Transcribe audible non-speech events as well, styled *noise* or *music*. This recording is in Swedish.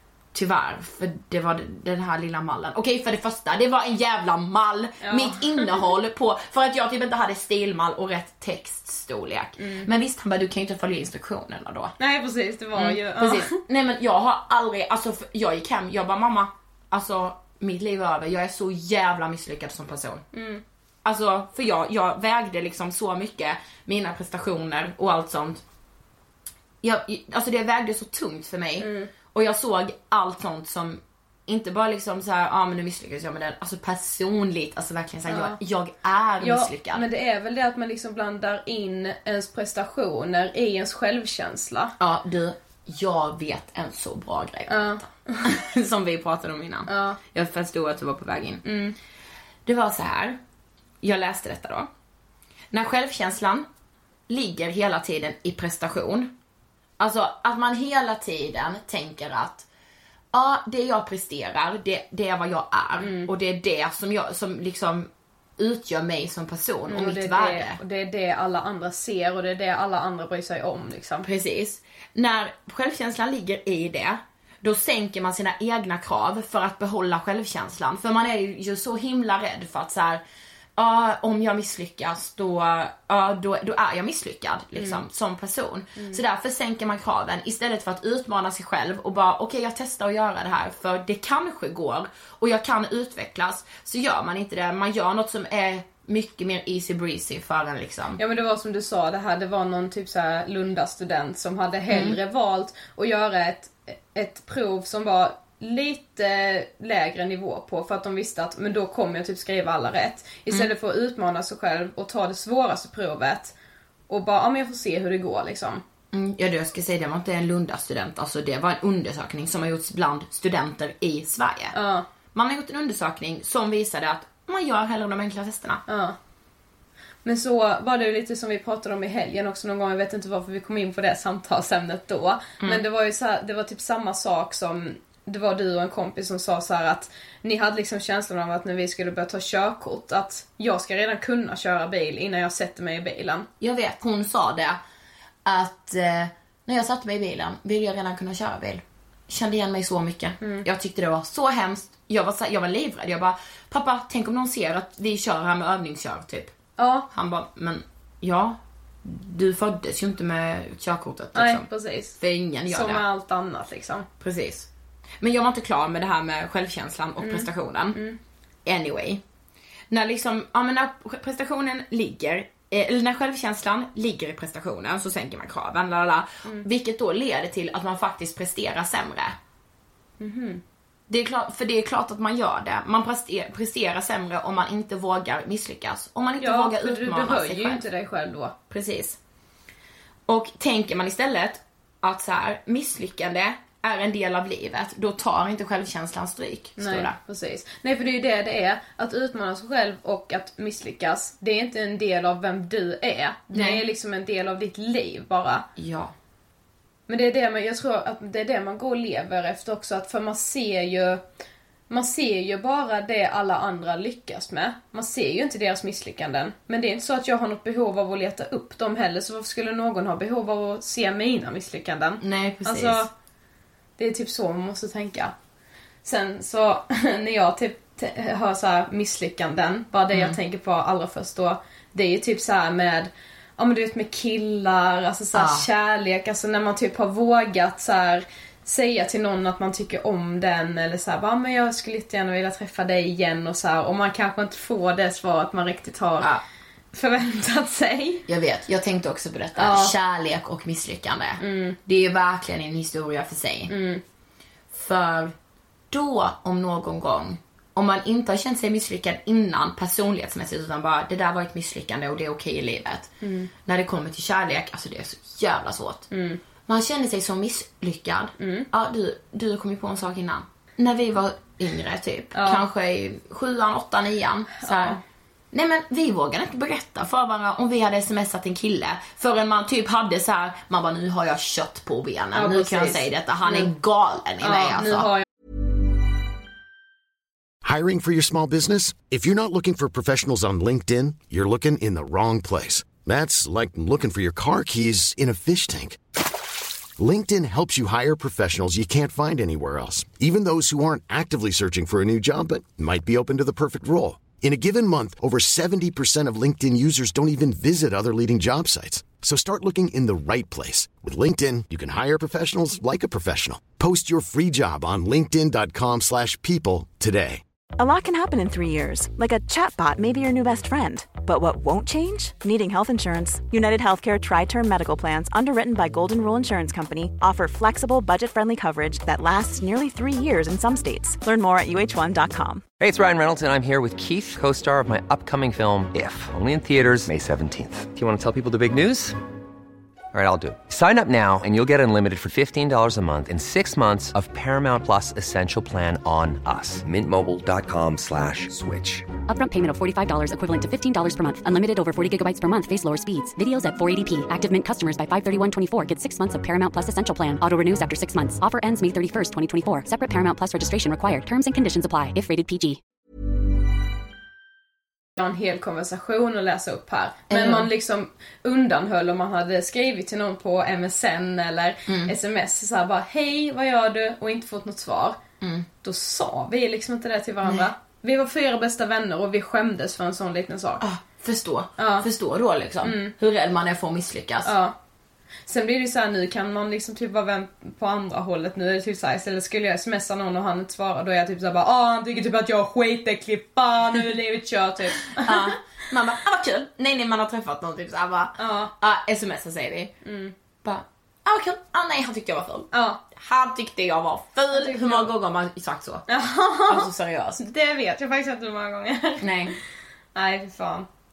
Tyvärr, för det var den här lilla mallen. Okej, för det första, det var en jävla mall. Ja. Mitt innehåll på, för att jag typ inte hade stilmall och rätt textstorlek. Mm. Men visst, han bara, du kan ju inte följa instruktionerna då. Nej precis, det var Mm, ju... ja. Precis. Nej men jag har aldrig, alltså jag gick hem, jag bara mamma, alltså mitt liv är över, jag är så jävla misslyckad som person. Mm. Alltså för jag, jag vägde liksom så mycket, mina prestationer och allt sånt. Jag, alltså det vägde så tungt för mig. Mm. Och jag såg allt sånt som, inte bara liksom så här, ah, men nu misslyckades jag med det. Alltså personligt, alltså verkligen såhär, Ja. jag, jag är Ja, misslyckad. men det är väl det att man liksom blandar in ens prestationer i ens självkänsla. Ja du, jag vet en så bra grej. Ja. *laughs* som vi pratade om innan. Ja. Jag förstod att du var på väg in. Mm. Det var så här. Jag läste detta då. När självkänslan ligger hela tiden i prestation. Alltså att man hela tiden tänker att ja, det jag presterar, det, det är vad jag är. Och det är det som jag, som liksom utgör mig som person och Mm, mitt det är värde. Det, och det är det alla andra ser och det är det alla andra bryr sig om liksom. Precis. När självkänslan ligger i det, då sänker man sina egna krav för att behålla självkänslan. För man är ju så himla rädd för att så här, ja om jag misslyckas då, ja, då, då är jag misslyckad liksom, Mm. som person. Mm. Så därför sänker man kraven istället för att utmana sig själv och bara okej jag testar att göra det här för det kanske går och jag kan utvecklas. Så gör man inte det, man gör något som är mycket mer easy breezy för en liksom. Ja men det var som du sa, det här det var någon typ så här Lunda-student som hade hellre Mm. valt att göra ett, ett prov som var lite lägre nivå på för att de visste att men då kommer jag typ skriva alla rätt. Istället Mm. för att utmana sig själv och ta det svåraste provet och bara, ja men jag får se hur det går liksom. Mm, ja, det jag ska säga, det var inte en Lunda-student. Alltså det var en undersökning som har gjorts bland studenter i Sverige. Man har gjort en undersökning som visade att man gör hellre de enkla testerna. Ja. Men så var det lite som vi pratade om i helgen också någon gång, jag vet inte varför vi kom in på det samtalsämnet då. Mm. Men det var ju så här, det var typ samma sak som det var du och en kompis som sa så här att ni hade liksom känslan av att när vi skulle börja ta körkort att jag ska redan kunna köra bil innan jag sätter mig i bilen. Jag vet, hon sa det. Att eh, när jag satte mig i bilen ville jag redan kunna köra bil. Kände igen mig så mycket. Jag tyckte det var så hemskt. Jag var, så, jag var livrädd. Jag bara, pappa tänk om någon ser att vi kör här med övningskör typ. Ja. Han bara, men ja. Du föddes ju inte med körkortet liksom. Nej, precis. För ingen gör Som det. med allt annat liksom. Precis. Men jag var inte klar med det här med självkänslan och Mm. prestationen. Anyway. När liksom, ja men när prestationen ligger, eh, eller när självkänslan ligger i prestationen så sänker man kraven, lalala, Mm. Vilket då leder till att man faktiskt presterar sämre. Mhm. Det är klart, för det är klart att man gör det. Man prester- presterar sämre om man inte vågar misslyckas. Om man inte Ja, vågar för du, du utmana sig höjer ju själv. inte dig själv då. Precis. Och tänker man istället att så här, misslyckande är en del av livet, då tar inte självkänslan stryk. Nej, precis. Nej, för det är ju det det är. Att utmana sig själv och att misslyckas, det är inte en del av vem du är. Det Nej. är liksom en del av ditt liv bara. Ja. Men det är det man, jag tror att det är det man går och lever efter också, att för man ser ju man ser ju bara det alla andra lyckas med. Man ser ju inte deras misslyckanden. Men det är inte så att jag har något behov av att leta upp dem heller, så varför skulle någon ha behov av att se mina misslyckanden? Nej, precis. Alltså, det är typ så man måste tänka. Sen så, *laughs* när jag typ hör så här misslyckanden, bara det Mm. jag tänker på allra först då, det är ju typ så här med Ja men du vet med killar, alltså så här Ja. kärlek, alltså när man typ har vågat så här säga till någon att man tycker om den eller så här, bara, men jag skulle jättegärna vilja träffa dig igen och så här, och man kanske inte får det svaret man riktigt har förväntat sig. Jag vet, jag tänkte också på detta. Ja. Kärlek och misslyckande. Mm. Det är ju verkligen en historia för sig. För då, om någon gång, om man inte har känt sig misslyckad innan personlighetsmässigt utan bara det där var ett misslyckande och det är okej i livet. Mm. När det kommer till kärlek, alltså det är så jävla svårt. Man känner sig så misslyckad. Ja, du, du kom ju på en sak innan. När vi var yngre typ, Ja. kanske i sjuan, åttan, nian. Så här. Ja. Nej men vi vågade inte berätta för varandra om vi hade smsat en kille förrän man typ hade så här, man bara nu har jag kött på benen, Ja, nu kan jag precis. säga detta, han är galen i mig alltså. Hiring for your small business? If you're not looking for professionals on LinkedIn, you're looking in the wrong place. That's like looking for your car keys in a fish tank. LinkedIn helps you hire professionals you can't find anywhere else, even those who aren't actively searching for a new job but might be open to the perfect role. In a given month, over 70% of LinkedIn users don't even visit other leading job sites. So start looking in the right place. With LinkedIn, you can hire professionals like a professional. Post your free job on linkedin.com/people slash people today. A lot can happen in three years, like a chatbot may be your new best friend. But what won't change? Needing health insurance. United Healthcare Tri Term Medical Plans, underwritten by Golden Rule Insurance Company, offer flexible, budget friendly coverage that lasts nearly three years in some states. Learn more at uh1.com. Hey, it's Ryan Reynolds, and I'm here with Keith, co star of my upcoming film, If, only in theaters, May 17th. Do you want to tell people the big news? All right, I'll do it. Sign up now and you'll get unlimited for $15 a month in six months of Paramount Plus Essential Plan on us. Mintmobile.com slash switch. Upfront payment of $45 equivalent to $15 per month. Unlimited over 40 gigabytes per month. Face lower speeds. Videos at 480p. Active Mint customers by 531.24 get six months of Paramount Plus Essential Plan. Auto renews after six months. Offer ends May 31st, 2024. Separate Paramount Plus registration required. Terms and conditions apply if rated PG. En hel konversation och läsa upp här. Men Mm. man liksom undanhöll om man hade skrivit till någon på MSN eller Mm. sms så här bara hej, vad gör du? Och inte fått något svar. Mm. Då sa vi liksom inte det till varandra. Vi var fyra bästa vänner och vi skämdes för en sån liten sak. Ah, förstå. Ja. Förstå då liksom. Mm. Hur rädd man är för att misslyckas. Ja. Sen blir det ju så här, nu kan man liksom typ vara vän på andra hållet. Nu är det typ såhär, istället skulle jag smsa någon och han inte svarar då är jag typ såhär bara ah han tycker typ att jag är skitäcklig, fan nu är livet kört typ. *laughs* Ja. Man bara, ah vad kul. Nej nej man har träffat någon typ såhär bara, Ja. ah, smsar säger vi. Mm. Bara, ah vad kul. Ah nej han tyckte jag var ful. Ja. Han tyckte jag var ful. Hur många jag- gånger har man sagt så? Alltså seriöst. *laughs* Det vet jag faktiskt inte hur många gånger. Nej. Nej fy fan.